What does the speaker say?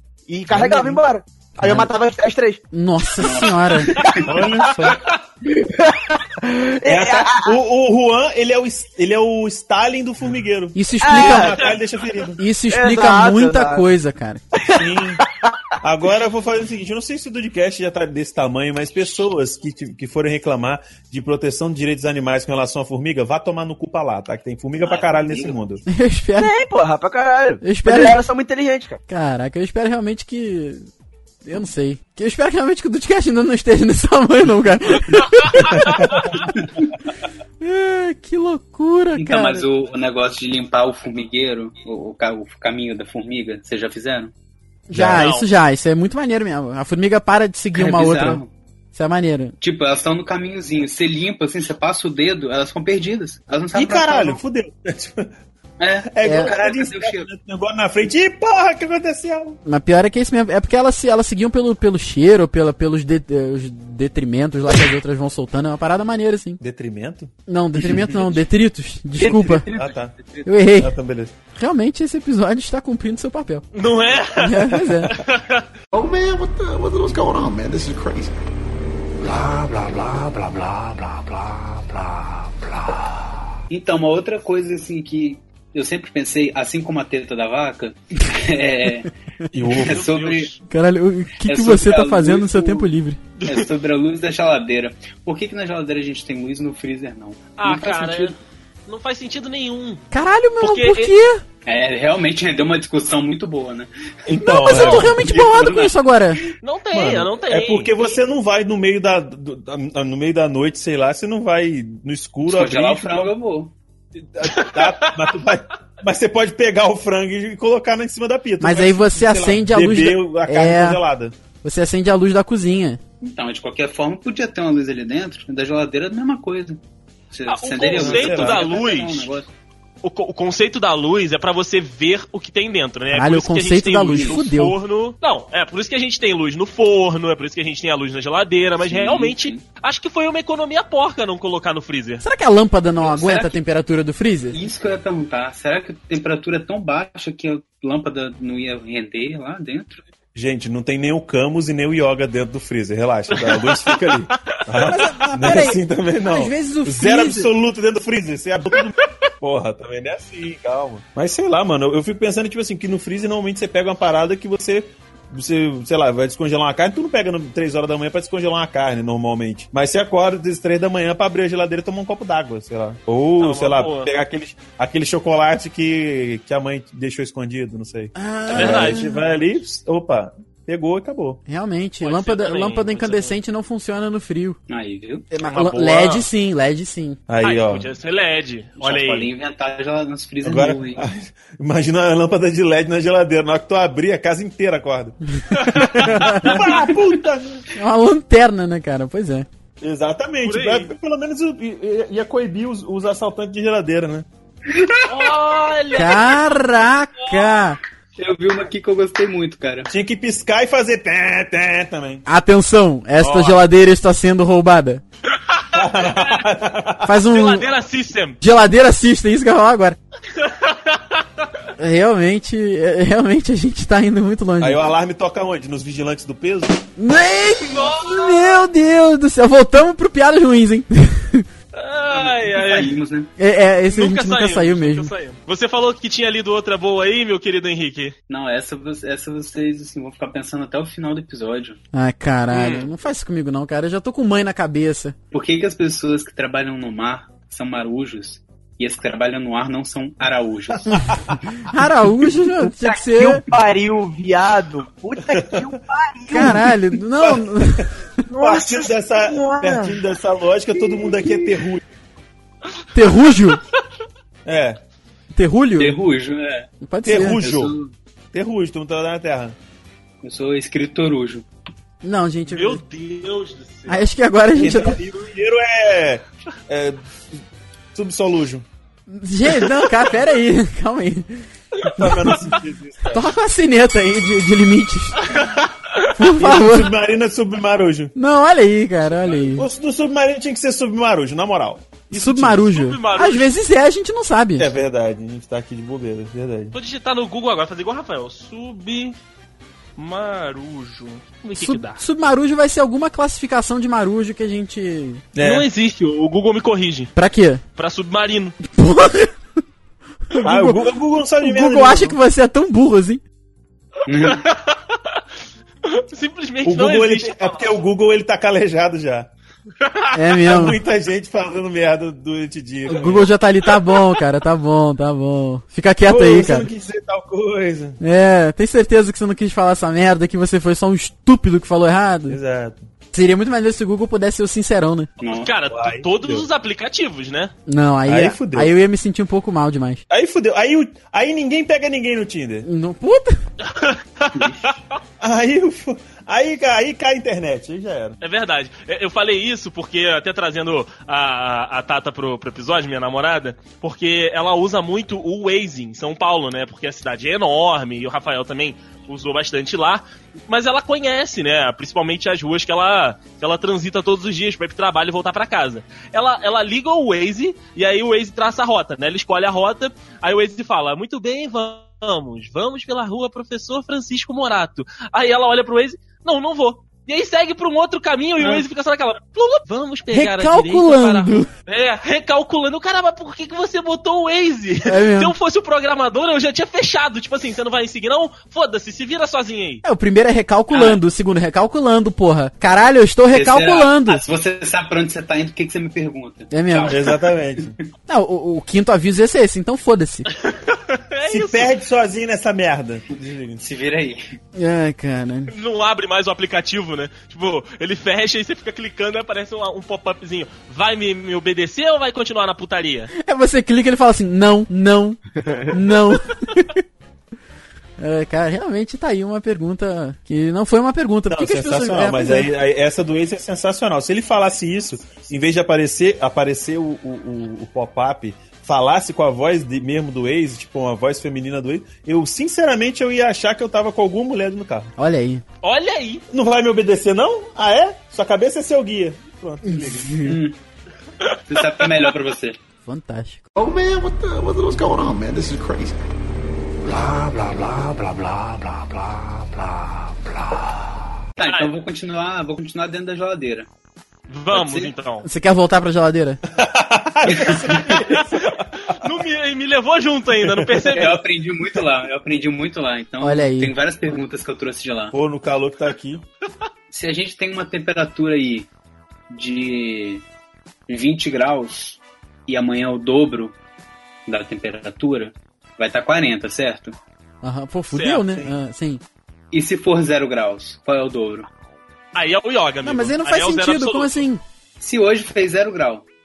E carregava embora. Aí eu matava as, as três. Nossa senhora. Olha só. É, tá- o, o Juan, ele é o, es- ele é o Stalin do formigueiro. Isso Ele explica, Matar ele deixa ferido. isso explica É. Exato, muita exato. coisa, cara. Sim. Agora eu vou fazer o seguinte: eu não sei se o Dudcast já tá desse tamanho, mas pessoas que, te- que forem reclamar de proteção de direitos animais com relação à formiga, vá tomar no cu pra lá, tá? Que tem formiga pra caralho nesse mundo. Eu espero. Tem, porra, pra caralho. Eu espero- Mas elas são muito inteligentes, cara. Caraca, eu espero realmente que. Eu não sei. Que Eu espero que realmente que o Dudcast ainda não esteja nesse tamanho, não, cara. É, que loucura, Então, cara. mas o, o negócio de limpar o formigueiro, o, o ca- o caminho da formiga, vocês já fizeram? Já, Não. isso já, isso é muito maneiro mesmo. A formiga para de seguir Cara, é uma bizarro. outra. Isso é maneiro. Tipo, elas estão no caminhozinho. Você limpa, assim, você passa o dedo, elas ficam perdidas. Elas não sabem Ih, pra onde caralho, elas fudeu. vão. É, né? É igual É. caralho Cadê o cheiro? inseto, negócio na frente. Ih, porra, o que aconteceu? Mas pior é que é isso mesmo. É porque elas, se- elas seguiam pelo, pelo cheiro, ou pela, pelos de- eh, os detrimentos lá que as outras vão soltando. É uma parada maneira, assim. Detrimento? Não, detrimento não, detritos. Desculpa, Ah, tá. eu errei. Ah, tá, beleza. Realmente esse episódio está cumprindo seu papel. Não é? É, pois é. Uh, Oh man, what the, what, what's going on, man? This is crazy. Blah, blah, blah, blah, blah, blah, blah, blah, blah. Então, uma outra coisa assim que eu sempre pensei, assim como a teta da vaca, é, E o ovo. é sobre. Caralho, o que, É que sobre você tá a fazendo no luz seu do- tempo livre? É sobre a luz da geladeira. Por que, que na geladeira a gente tem luz e no freezer não? Ah, não faz cara, é, sentido. não faz sentido nenhum. Caralho, meu, Porque por quê? É, realmente deu uma discussão muito boa, né? Então, Mas eu tô é, realmente bolado com isso agora. Não tem, mano, não tem. É porque você não vai no meio da, do- da- no meio da noite, sei lá, você não vai no escuro Descongelar o abrir, frango, eu vou. tá? mas, tu vai- mas você pode pegar o frango e colocar em cima da pita. Mas Vai, aí você sei lá, acende a luz beber da- a carne É. congelada. Você acende a luz da cozinha. Então, de qualquer forma, podia ter uma luz ali dentro. Da geladeira é a mesma coisa. Você Ah, o acenderia a luz, conceito sei lá, da vai pegar luz- um negócio. O, co- o conceito da luz é pra você ver o que tem dentro, né? É Caralho, por isso o que a gente conceito tem da luz, no fudeu. forno. Não, é por isso que a gente tem luz no forno, é por isso que a gente tem a luz na geladeira, mas Sim, realmente sim. acho que foi uma economia porca não colocar no freezer. Será que a lâmpada não Será aguenta a que- temperatura do freezer? Isso que eu ia perguntar. Será que a temperatura é tão baixa que a lâmpada não ia render lá dentro? Gente, não tem nem o camus e nem o yoga dentro do freezer, relaxa, tá? a luz fica ali. ah, não é peraí. assim também não. Às vezes o freezer... Zero absoluto dentro do freezer. Você abre tudo. Porra, também não é assim, calma. Mas sei lá, mano, eu fico pensando, tipo assim, que no freezer normalmente você pega uma parada que você. Você, sei lá, vai descongelar uma carne. Tu não pega no- três horas da manhã pra descongelar uma carne, normalmente. Mas você acorda às três da manhã pra abrir a geladeira e tomar um copo d'água, sei lá. Ou, Ah, sei uma lá, boa. pegar aquele, aquele chocolate que, que a mãe deixou escondido, não sei. Ah, É verdade. Aí você vai ali, pss, opa, pegou e acabou. Realmente, Pode ser lâmpada, também, lâmpada pode ser incandescente não funciona no frio. Aí, viu? É, mas uma lã- boa- LED sim, LED sim. Aí, Ah, ó. Podia ser LED. Já Olha podem aí. inventar já nos freezer Agora, novo, hein? imagina a lâmpada de LED na geladeira. Na hora que tu abrir, a casa inteira acorda. Ah, puta! É uma lanterna, né, cara? Pois é. Exatamente. Por aí. Pelo menos o- i- i- ia coibir os, os assaltantes de geladeira, né? Olha! Caraca! Eu vi uma aqui que eu gostei muito, cara. Tinha que piscar e fazer té, té também. Atenção, esta geladeira está sendo roubada. Faz um Geladeira System. geladeira assista, isso que eu ia falar agora. realmente, é- realmente a gente tá indo muito longe. Aí o alarme toca onde? Nos vigilantes do peso? Nem- Meu Deus do céu, voltamos pro piadas ruins, hein? Ai, ai, ai. Saímos, né? É, é, esse a Nunca gente nunca saímos, saiu nunca mesmo. saímos. Você falou que tinha lido outra boa aí, meu querido Henrique. Não, essa, vo- essa vocês assim, vão ficar pensando até o final do episódio. Ai, caralho, Hum. não faz isso comigo não, cara. Eu já tô com mãe na cabeça. Por que, que as pessoas que trabalham no mar são marujos e as que trabalham no ar não são araújos? Araújo já tinha que Que ser. o pariu, viado. Puta que o pariu. Caralho, não. Nossa partindo, dessa, Senhora. partindo dessa lógica, todo mundo aqui é terrulho. Terrúgio? É, Terrúlio? Terrujo, é. Pode ser. Eu terrujo. sou, Terrujo, todo mundo tá na terra. eu sou escritorujo. Não, gente. eu- Meu Deus do céu. Acho que agora a gente. já tá- Terrujeiro é. é subsolujo. Gente, não, cara, pera aí. Calma aí. Tá vendo sentido isso, cara? Toca uma sineta aí de, de limites. Por favor. Submarino é submarujo. Não, olha aí, cara, olha aí. O do submarino tinha que ser submarujo, na moral. Submarujo. Submarujo. Às vezes é, a gente não sabe. É verdade, a gente tá aqui de bobeira, é verdade. Vou digitar no Google agora, fazer igual o Rafael. Submarujo. Vamos ver o que, que Sub- dá. submarujo vai ser alguma classificação de marujo que a gente. É. Não existe, o Google me corrige. Pra quê? Pra submarino. Ah, o Google, o Google não sabe O merda Google nenhuma. acha que você é tão burro assim. Simplesmente o não Google ele, existe. é porque o Google ele tá calejado já. É Tá mesmo. muita gente falando merda durante o dia. O Google já tá ali, tá bom, cara, tá bom, tá bom. Fica quieto Pô, aí, você não cara. quis dizer tal coisa. É, tem certeza que você não quis falar essa merda, que você foi só um estúpido que falou errado? Exato. Seria muito maneiro se o Google pudesse ser o sincerão, né? Não. Cara, Uai, todos Deus. os aplicativos, né? Não, aí, Aí aí, fudeu. eu ia me sentir um pouco mal demais. Aí fudeu. Aí, o- aí ninguém pega ninguém no Tinder. Não, puta! Aí, o fu- aí, ca- aí cai a internet. Aí já era. É verdade. É, Eu falei isso porque, até trazendo a, a- a Tata pro, pro episódio, minha namorada, porque ela usa muito o Waze em São Paulo, né? Porque a cidade é enorme e o Rafael também usou bastante lá. Mas ela conhece, né? Principalmente as ruas que ela, que ela transita todos os dias pra ir pro trabalho e voltar pra casa. Ela, ela liga o Waze e aí o Waze traça a rota, né? Ela escolhe a rota, aí o Waze fala: Muito bem, vamos, vamos pela rua Professor Francisco Morato. Aí ela olha pro Waze: Não, não vou. E aí segue pra um outro caminho e o Waze fica só naquela. Vamos pegar a direita Recalculando. para... É, recalculando. Caramba, por que, que você botou o Waze? É mesmo. Se eu fosse o programador, eu já tinha fechado. Tipo assim, você não vai me seguir, não? Foda-se, se vira sozinho aí. É, o primeiro é recalculando, o segundo é recalculando, porra. Caralho, eu estou é recalculando. Ah, se você sabe pra onde você tá indo, por que, que você me pergunta? É mesmo. Tchau. Exatamente. Não, o, o quinto aviso ia ser esse, então foda-se. É Se isso. perde sozinho nessa merda. Desliga. Se vira aí. Ai, cara. Não abre mais o aplicativo, né? Tipo, ele fecha e você fica clicando e aparece um, um pop-upzinho. Vai me, me obedecer ou vai continuar na putaria? É você clica e ele fala assim: não, não, não. É, cara, realmente tá aí uma pergunta que não foi uma pergunta. Não, Por que que as pessoas- sensacional, É, mas pois é. aí, aí essa do Waze é sensacional. Se ele falasse isso, em vez de aparecer, aparecer o, o, o- o pop-up, falasse com a voz de- mesmo do Waze, tipo uma voz feminina do Waze, eu sinceramente eu ia achar que eu tava com alguma mulher no carro. Olha aí. Olha aí. Não vai me obedecer não? Ah é? Sua cabeça é seu guia. Pronto. Hum. Você sabe o que é melhor pra você. Fantástico. Oh man, what the what, what's going on, man? This is crazy. Blah blah blah blah blah blah blah blah blah. Tá, então eu vou continuar, vou continuar dentro da geladeira. Vamos Pode ser? então. Você quer voltar pra geladeira? Não me, me levou junto ainda, não É. Eu percebeu. aprendi muito lá, eu aprendi muito lá. Então Olha aí. tem várias perguntas que eu trouxe de lá. Pô, no calor que tá aqui. Se a gente tem uma temperatura aí de 20 graus e amanhã é o dobro da temperatura, vai estar 40, certo? Aham, pô, Certo, fudeu, né? sim. Ah, sim. E se for 0 graus, qual é o dobro? Aí é o yoga, amigo. Não, mas aí não é faz o zero sentido, como absoluto. assim? Se hoje fez 0 grau,